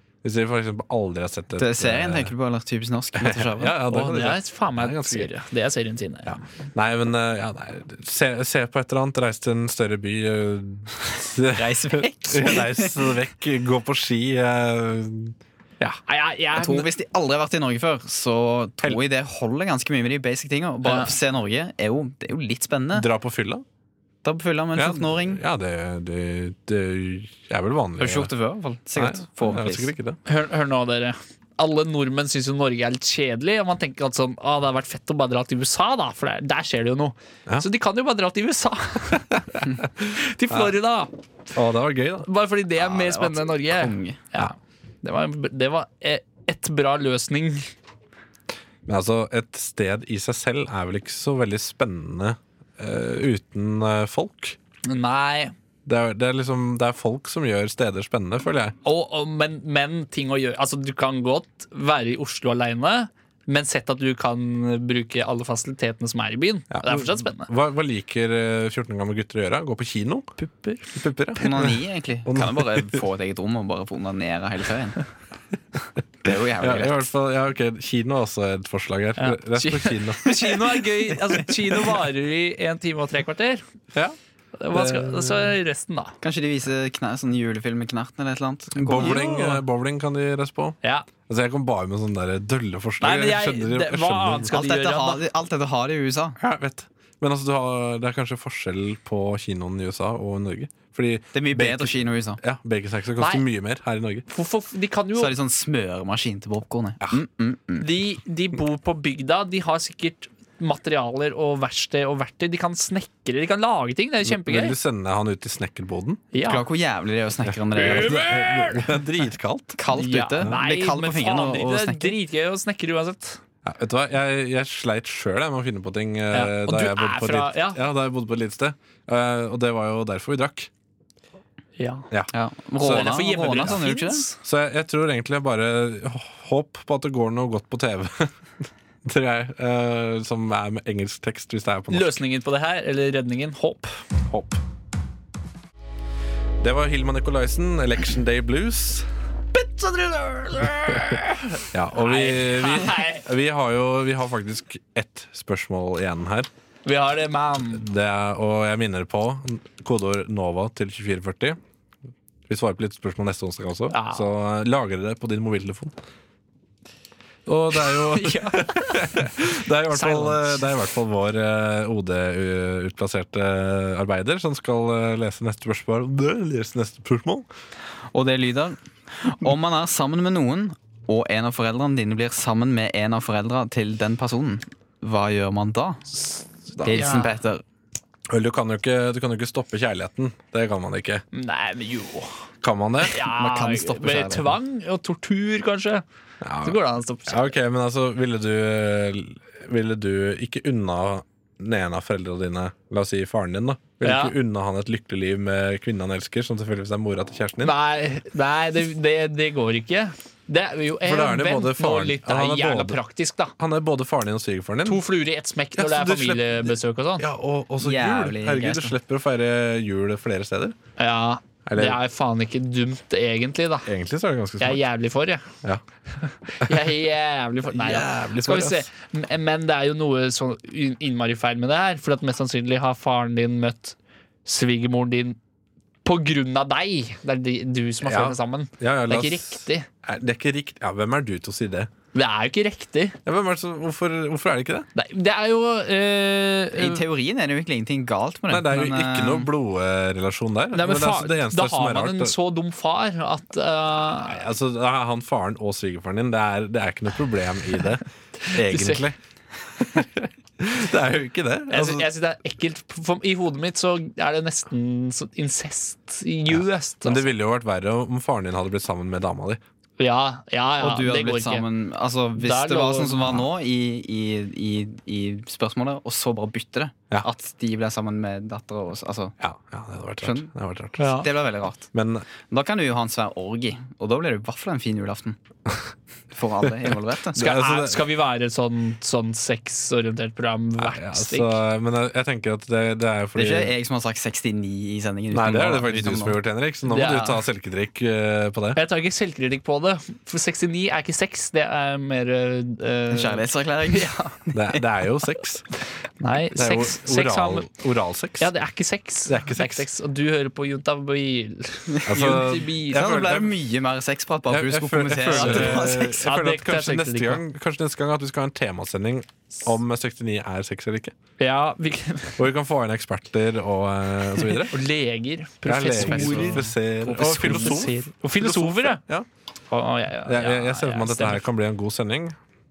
Hvis de for eksempel aldri har sett et Det er serien, eh, tenker du på, eller typisk norsk? Mette Skjerven? Ja, ja, det Å, kan det de er si. faen meg Det er ganske gøy. serie. Det er serien sin. Ja. Nei, men eh, ja, nei. Se, se på et eller annet. Reis til en større by. eh, Reis vekk! Reis vekk. Gå på ski. eh, Nei, jeg, Jeg jeg, tror Hvis de aldri har vært i Norge før, så tror jeg det holder ganske mye med de basic tinga. Bare Ja. se Norge er jo, det er jo litt spennende. dra på fylla. Da fyller med en 14-åring. Ja, det, det, det er vel vanlig. Har du ikke gjort det før? i hvert fall. Sikkert. Nei, jeg vet Forhåpentligvis. sikkert ikke det. hør, hør nå, dere. Alle nordmenn syns jo Norge er litt kjedelig. Og man tenker at sånn, ah, det hadde vært fett å bare dra til USA, da, for der, der skjer det jo noe. Ja. Så de kan jo bare dra til USA. til Florida. Å, det var gøy, da. Bare fordi det er mer spennende enn Norge. Konge. Ja. Det var, det var eh, et bra løsning. Men altså, et sted i seg selv er vel ikke så veldig spennende eh, uten eh, folk. Nei. Det er, det, er liksom, det er folk som gjør steder spennende, føler jeg. Og, og, men, men ting å gjøre Altså, du kan godt være i Oslo aleine, men sett at du kan bruke alle fasilitetene som er i byen. Ja. Det er fortsatt spennende. Hva, hva liker eh, 14 år gamle gutter å gjøre? Gå på kino? Pupper. Pupper, ja. Onani, egentlig. Kan jeg bare få et eget rom og bare få onanere hele ferien? Det er jo Ja, jævlig i greit. hvert fall, ja, ok, Kino er også et forslag her. Ja. Rett på kino. Kino er gøy. Altså, kino varer i en time og tre kvarter. Ja. Hva skal, så er resten, da. Kanskje de viser kna- sånn julefilm med Knerten eller et eller annet? Kan gå- Bowling, eh, bowling kan de reise på. Ja. Altså, jeg kom bare med sånne der dølle Nei, forslag. men jeg, skjønner- det, hva skjønner- annet skal alt, de dette gjøre? har, Da? de- alt dette har de i USA. Ja, jeg vet. Men altså, du har, det er kanskje forskjell på kinoen i USA og Norge. Fordi Det er mye bedre kino i USA. ja, baconsaxer koster Nei. mye mer her i Norge. Hvorfor, de kan jo Så er det sånn smøremaskin til popkornet. Mm, de, de bor på bygda, de har sikkert materialer og verksted og verktøy. De kan snekre, de kan lage ting. Det er jo Vil kjempegøy. du sende han ut i snekkerboden? Ja. Klar hvor jævlig det er å snekre når det er Det er det er dritkaldt. kaldt Ja, ute. Nei, Blir kald men på fingrene faen, og, og det er snekre. dritgøy å snekre uansett. Ja, vet du hva? Jeg, jeg sleit sjøl med å finne på ting eh, Ja, og da, du jeg bodde er på et fra- lit- ja. ja, da jeg bodde på et lite sted. Eh, og det var jo derfor vi drakk. Ja. Ja. Så det Råna, råna sånn, gjør For du hjemmebrent ikke det? fins. Så jeg, jeg tror egentlig jeg bare håp på at det går noe godt på TV. tror jeg. eh, som er med engelsk tekst, hvis det er på norsk. Løsningen på det her, eller redningen, håp. Håp. Det var Hilma Nicolaisen, 'Election Day Blues'. Ja, og vi, vi, Hei. vi har jo vi har faktisk ett spørsmål igjen her. Vi har det, man. Det er, og jeg minner på kodeord NOVA til 2440. Vi svarer på litt spørsmål neste onsdag også, Ja. så eh, lagre det på din mobiltelefon. Og det er jo Ja. Det er i hvert fall, eh, det er i hvert fall vår eh, OD-utplasserte arbeider som skal eh, lese neste spørsmål. Det, lese neste spørsmål. Og det lyder Om man er sammen med noen, og en av foreldrene dine blir sammen med en av foreldra til den personen, hva gjør man da? Hilsen Ja. Petter. Vel, du kan, jo ikke, du kan jo ikke stoppe kjærligheten. Det kan man ikke. Nei, men jo. Kan man det? Ja, Man kan stoppe med kjærligheten. tvang og tortur, kanskje. Ja. Så går det an å stoppe Ja, kjærligheten. ok, men altså, ville du, eh, ville du ikke unna den ene av foreldrene dine, la oss si faren din, da? Ville Ja. du ikke unna han et lykkelig liv med kvinnen han elsker, som selvfølgelig er mora til kjæresten din? Nei, nei det, det, det går ikke. Det er jo For da er det vent både nå faren- litt, det han er er jævla både- praktisk, da. Han er både faren din og svigerfaren din. To fluer i ett smekk Ja, når det så er du slipper- familiebesøk og sånn. Ja, og og så jul! Jævlig Herregud, greit, du da. slipper å feire jul flere steder. Ja, Eller- det er faen ikke dumt, egentlig, da. Egentlig så er det ganske Jeg er smart. jævlig for, jeg. Ja. Jeg er jævlig for Nei, da. Jævlig Skal vi for, se. M- eh, Men det er jo noe så in- innmari feil med det her. For at mest sannsynlig har faren din møtt svigermoren din på grunn av deg. Det er de- du som har Ja. ført dem sammen. Ja, ja, Det la er ikke oss- riktig. Er- Det er ikke riktig. Ja, hvem er du til å si det? Det er jo ikke riktig. Ja, hvem er det som, hvorfor, hvorfor er det ikke det? Det er, det er jo eh, I teorien er det jo egentlig ingenting galt med det. Nei, Det er jo men, ikke eh, noe blodrelasjon der. Nei, men det er altså far, det eneste da som har er man rart, en da. så dum far at eh, Nei, altså, da er han faren og svigerfaren din, det er, det er ikke noe problem i det. Egentlig. det er jo ikke det. Jeg, sy Altså, jeg synes det er ekkelt. For, I hodet mitt så er det nesten så incest. Just. men det ville jo vært verre om faren din hadde blitt sammen med dama di. altså. Ja, ja, ja og du det hadde går blitt ikke. sammen Altså Hvis Der det var lå- sånn som var nå i, i, i, i spørsmålet, og så bare bytte det Ja. At de ble sammen med dattera og altså, Ja, ja, det hadde vært rart. Skjønner. Det hadde vært rart. Ja. Det ble veldig rart. Men eh, Da kan du jo ha en svær orgi, og da blir det i hvert fall en fin julaften. For alle involverte. Skal, altså, er, det- skal vi være et sånn, sånn sexorientert program hvert ja, altså- stikk? så, men eh, jeg, jeg tenker at det, det er jo Det fordi er ikke jeg som har sagt 69 i sendingen. Nei, utenom det er nå, det faktisk utenom du som har nå. gjort, Henrik. Så nå må Det er- du ta selvkritikk eh, på det. Jeg tar ikke selvkritikk på det, for 69 er ikke sex. Det er mer eh, Kjærlighetserklæring. Det, er- det er jo sex. Nei, Det er jo sex, sex har oral, med oralsex. ja, det er ikke sex. Det er ikke sex. Og du hører på Juntabil. Altså, Juntabil. jeg Ja, det følte- Sånn, ble mye mer sexprat bare for du Jeg, jeg, skulle føler- jeg, kommentere. at føler, det var jeg sex. Ja, føler det at kan jeg kanskje neste, selvkritikk på. gang, kanskje neste gang at vi skal ha en temasending om 69 er sex eller ikke. Ja, vi, Og vi kan få inn eksperter og, eh, og så videre. og leger. Ja, leger, Professorer. professer- Og filosof. Og filosofer, ja. Ja. Å, ja, ja, Jeg, jeg, ja, jeg ser for ja, meg at dette stemmer. her kan bli en god sending.